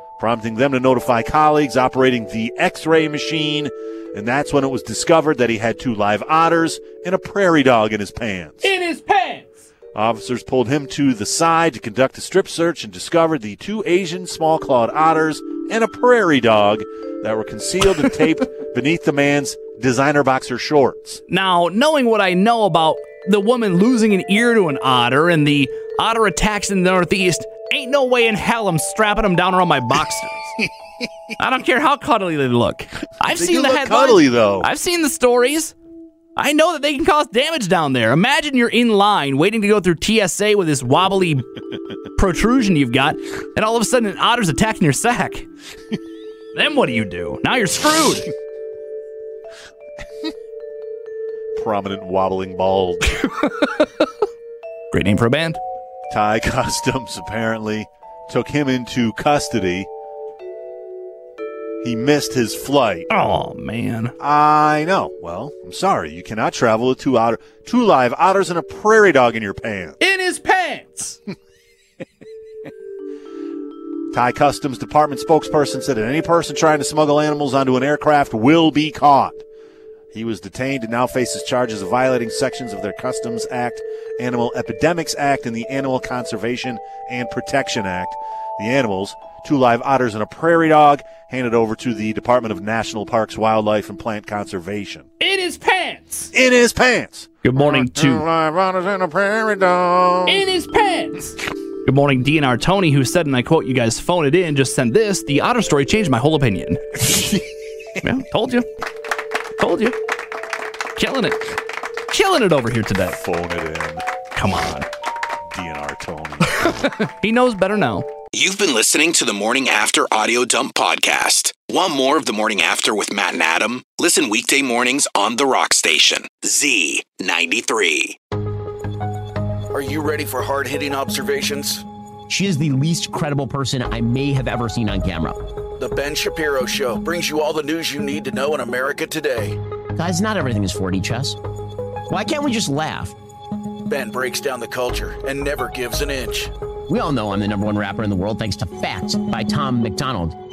prompting them to notify colleagues operating the x ray machine. And that's when it was discovered that he had two live otters and a prairie dog in his pants. In his pants. Officers pulled him to the side to conduct a strip search and discovered the two Asian small clawed otters and a prairie dog that were concealed and taped beneath the man's designer boxer shorts. Now, knowing what I know about the woman losing an ear to an otter and the otter attacks in the Northeast, ain't no way in hell I'm strapping them down around my boxers. I don't care how cuddly they look. I've They seen do the look headlines. cuddly, though. I've seen the stories. I know that they can cause damage down there. Imagine you're in line waiting to go through TSA with this wobbly protrusion you've got, and all of a sudden an otter's attacking your sack. then what do you do? Now you're screwed. Prominent wobbling bald. Great name for a band. Thai customs apparently took him into custody. He missed his flight. Oh man. I know. Well, I'm sorry. You cannot travel with two otter, two live otters and a prairie dog in your pants. in his pants. Thai customs department spokesperson said that any person trying to smuggle animals onto an aircraft will be caught. He was detained and now faces charges of violating sections of their Customs Act, Animal Epidemics Act, and the Animal Conservation and Protection Act. The animals, two live otters and a prairie dog, handed over to the Department of National Parks, Wildlife, and Plant Conservation. In his pants. In his pants! Good morning Two to live otters and a prairie dog! In his pants. Good morning, DNR Tony, who said, and I quote, you guys phone it in, just send this. The otter story changed my whole opinion. yeah, told you. Told you. Killing it. Killing it over here today. Phone it in, Come on. DNR Tony. He knows better now. You've been listening to the Morning After Audio Dump Podcast. Want more of the Morning After with Matt and Adam? Listen weekday mornings on The Rock Station, Z93. Are you ready for hard hitting observations? She is the least credible person I may have ever seen on camera. The Ben Shapiro Show brings you all the news you need to know in America today. Guys, not everything is 4D chess. Why can't we just laugh? Ben breaks down the culture and never gives an inch. We all know I'm the number one rapper in the world thanks to Facts by Tom McDonald.